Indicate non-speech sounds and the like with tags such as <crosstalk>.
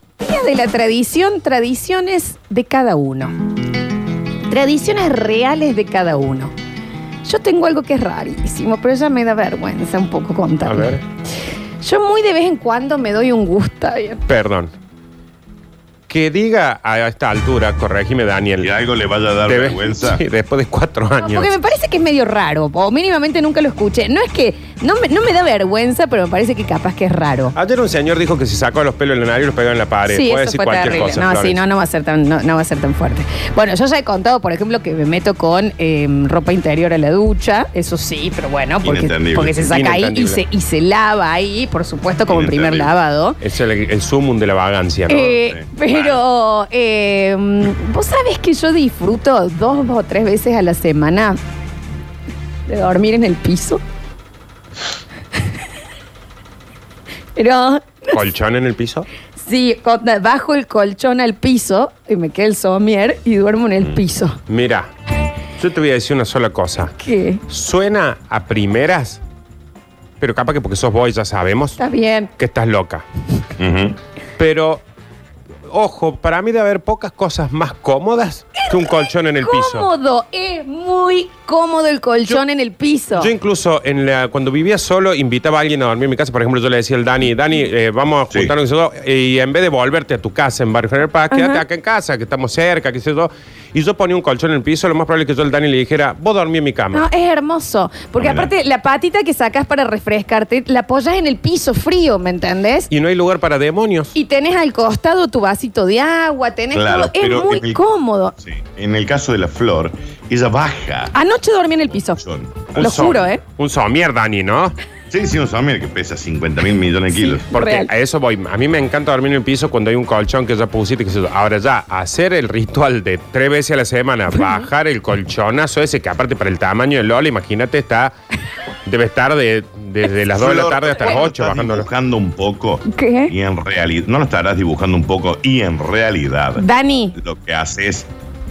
días de la tradición, tradiciones de cada uno. Tradiciones reales de cada uno. Yo tengo algo que es rarísimo, pero ya me da vergüenza un poco A contarlo. ver, Yo muy de vez en cuando me doy un gusto. perdón. Que diga a esta altura, corregime Daniel. Y algo le vaya a dar debe- <laughs> vergüenza. Sí, después de cuatro No, años. Porque me parece que es medio raro, o mínimamente nunca lo escuché. No es que, no me, no me da vergüenza, pero me parece que capaz que es raro. Ayer un señor dijo que se sacó los pelos en la nariz y los pegó en la pared. Sí, Puede eso decir fue cualquier terrible. cosa. no, sí, Florencia. no, no va a ser tan, no, no va a ser tan fuerte. Bueno, yo ya he contado, por ejemplo, que me meto con eh, ropa interior a la ducha, eso sí, pero bueno, porque, Inentendible. porque se saca ahí y Inentendible. se, y se lava ahí, por supuesto, como primer Inentendible. lavado. Es el, el sumum de la vagancia, ¿no? Eh, sí. <laughs> pero eh, vos sabés que yo disfruto dos o tres veces a la semana de dormir en el piso. <laughs> pero ¿Colchón en el piso? Sí, con- bajo el colchón al piso y me queda el somier y duermo en el piso. Mira, yo te voy a decir una sola cosa. ¿Qué? Suena a primeras, pero capaz que porque sos vos ya sabemos Está bien. que estás loca. Ujú. Pero, ojo, para mí debe haber pocas cosas más cómodas que un colchón en el piso. Cómodo, es muy cómodo el colchón en el piso. Yo incluso en la, cuando vivía solo invitaba a alguien a dormir en mi casa, por ejemplo, yo le decía al Dani, Dani, eh, vamos a Sí. juntarnos nosotros", y en vez de volverte a tu casa en Barrio General Paz, quédate Ajá. acá en casa, que estamos cerca, qué sé yo. Y yo ponía un colchón en el piso, lo más probable es que yo al Dani le dijera, vos dormí en mi no, cama. es hermoso. Porque Mira. aparte, la patita que sacas para refrescarte, la apoyas en el piso frío, ¿me entendés? Y, Y no hay lugar para demonios. tenés al costado tu vasito de agua, tenés Claro, todo. Es pero muy en el- cómodo. Sí. En el caso de la flor, ella Ah. baja. Anoche dormí en el piso. Son- Un Lo som- juro, ¿eh? Un somier, Dani, ¿no? Sí, sí, un sommelier que pesa 50 mil millones de kilos. Porque Real. a eso voy. A mí me encanta dormir en el piso cuando hay un colchón que ya pusiste. Que Ahora ya, hacer el ritual de tres veces a <laughs> la semana, bajar el colchonazo ese, que aparte para el tamaño del Lola, imagínate, está debe estar de, desde las 2 de la Flor, tarde hasta las ¿no 8 estás bajándolo. dibujando un poco. ¿Qué? Y en realidad. No lo estarás dibujando un poco. Y en realidad. Dani, Lo que haces